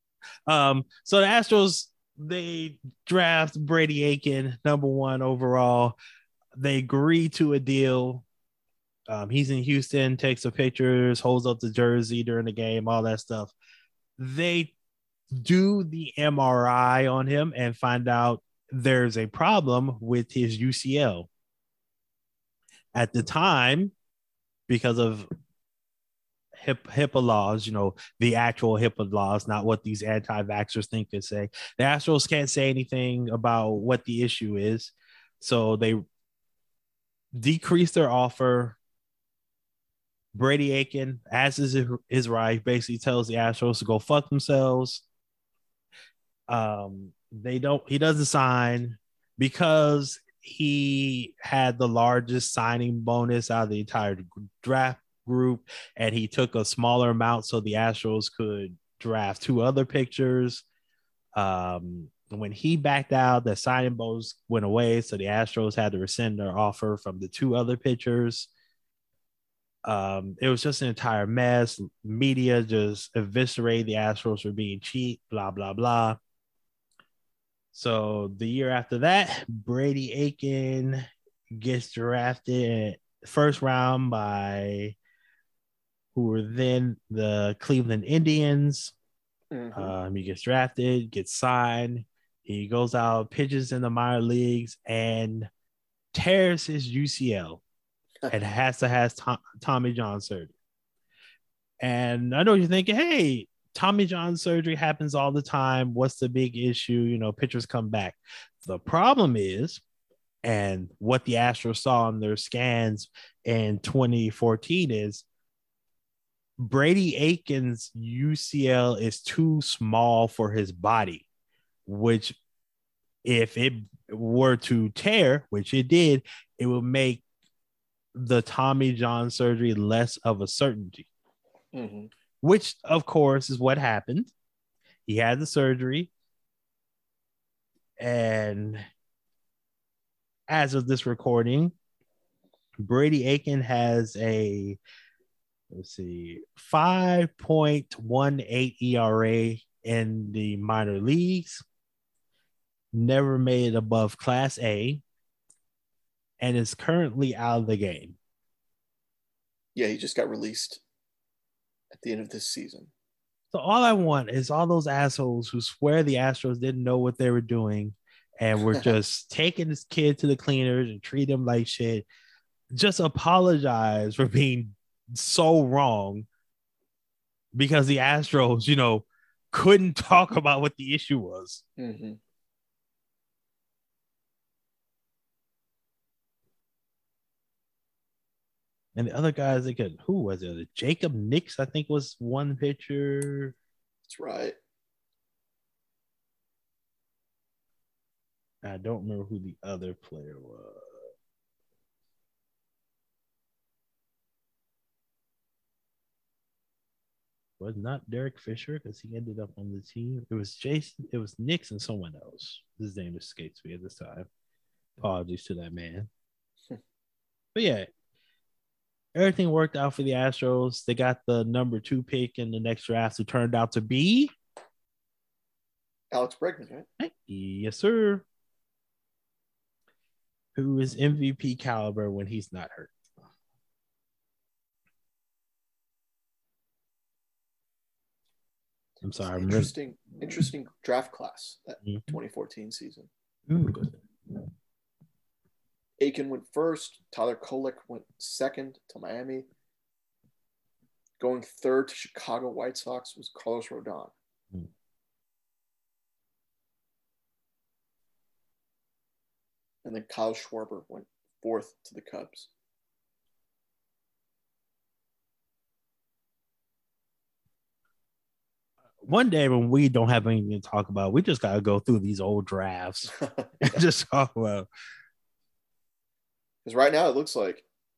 Um, so the Astros they draft Brady Aiken, number one overall. They agree to a deal um, he's in Houston, takes the pictures, holds up the jersey during the game, all that stuff. They do the MRI on him and find out there's a problem with his UCL. At the time, because of HIP, HIPAA laws, you know, the actual HIPAA laws, not what these anti vaxxers think they say, the Astros can't say anything about what the issue is. So they decrease their offer Brady Aiken, as is his right, basically tells the Astros to go fuck themselves. Um, they don't. He doesn't sign because he had the largest signing bonus out of the entire draft group, and he took a smaller amount so the Astros could draft two other pitchers. Um, when he backed out, the signing bonus went away, so the Astros had to rescind their offer from the two other pitchers. Um, it was just an entire mess. Media just eviscerated the Astros for being cheap, blah, blah, blah. So the year after that, Brady Aiken gets drafted first round by who were then the Cleveland Indians. Mm-hmm. Um, he gets drafted, gets signed. He goes out, pitches in the minor leagues, and tears his UCL and has to has Tom, Tommy John surgery. And I know you're thinking, hey, Tommy John surgery happens all the time. What's the big issue? You know, pitchers come back. The problem is, and what the Astros saw in their scans in 2014 is Brady Aiken's UCL is too small for his body, which if it were to tear, which it did, it would make the Tommy John surgery less of a certainty, mm-hmm. which of course is what happened. He had the surgery, and as of this recording, Brady Aiken has a let's see 5.18 ERA in the minor leagues. Never made it above class A and is currently out of the game. Yeah, he just got released at the end of this season. So all I want is all those assholes who swear the Astros didn't know what they were doing and were just taking this kid to the cleaners and treat him like shit. Just apologize for being so wrong because the Astros, you know, couldn't talk about what the issue was. Mm-hmm. And the other guys, they could who was it? Jacob Nix, I think, was one pitcher. That's right. I don't remember who the other player was. Was not Derek Fisher because he ended up on the team. It was Jason. It was Nix and someone else. His name escapes me at this time. Apologies to that man. but yeah, everything worked out for the Astros. They got the number two pick in the next draft, who turned out to be Alex Bregman, right? Yes, sir. Who is MVP caliber when he's not hurt? I'm sorry. I'm interesting, really... interesting draft class that mm-hmm. 2014 season. Ooh. Aiken went first. Tyler Kolek went second to Miami. Going third to Chicago White Sox was Carlos Rodon. Mm. And then Kyle Schwarber went fourth to the Cubs. One day when we don't have anything to talk about, we just gotta go through these old drafts and just talk about. Because right now it looks like